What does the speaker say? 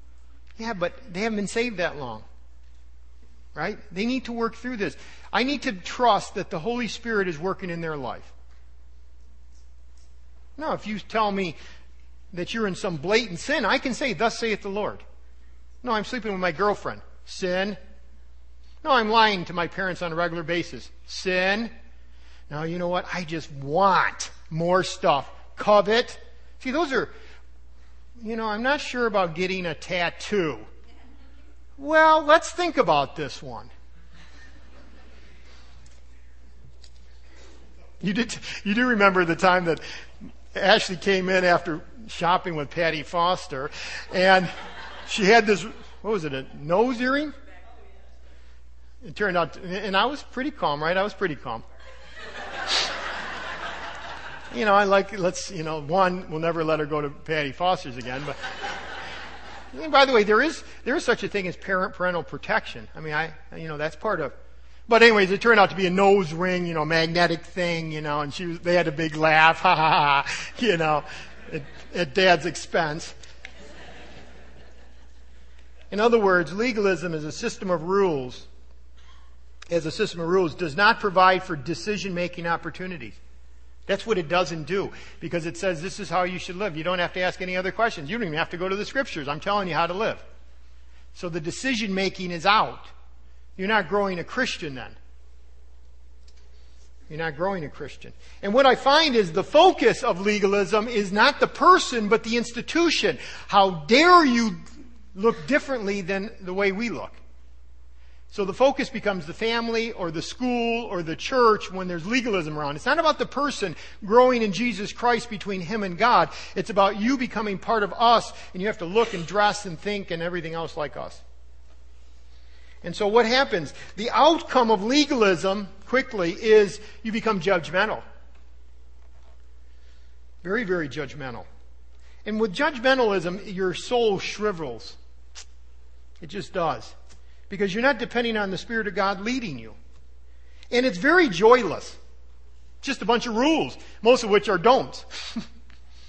Yeah, but they haven't been saved that long. Right? They need to work through this. I need to trust that the Holy Spirit is working in their life. No, if you tell me that you're in some blatant sin, I can say, Thus saith the Lord. No, I'm sleeping with my girlfriend. Sin. No, I'm lying to my parents on a regular basis. Sin. Now, you know what? I just want more stuff. Covet. See, those are, you know, I'm not sure about getting a tattoo. Well, let's think about this one. You did, you do remember the time that Ashley came in after shopping with Patty Foster and she had this, what was it, a nose earring? It turned out, and I was pretty calm, right? I was pretty calm. You know, I like, let's, you know, one, we'll never let her go to Patty Foster's again, but, and by the way, there is, there is such a thing as parent parental protection. I mean, I, you know, that's part of, but anyways, it turned out to be a nose ring, you know, magnetic thing, you know, and she was, they had a big laugh, ha ha ha, you know, at, at dad's expense. In other words, legalism is a system of rules, as a system of rules, does not provide for decision making opportunities. That's what it doesn't do because it says this is how you should live. You don't have to ask any other questions. You don't even have to go to the scriptures. I'm telling you how to live. So the decision making is out. You're not growing a Christian then. You're not growing a Christian. And what I find is the focus of legalism is not the person, but the institution. How dare you look differently than the way we look? So the focus becomes the family or the school or the church when there's legalism around. It's not about the person growing in Jesus Christ between him and God. It's about you becoming part of us and you have to look and dress and think and everything else like us. And so what happens? The outcome of legalism, quickly, is you become judgmental. Very, very judgmental. And with judgmentalism, your soul shrivels. It just does. Because you're not depending on the Spirit of God leading you. And it's very joyless. Just a bunch of rules, most of which are don'ts.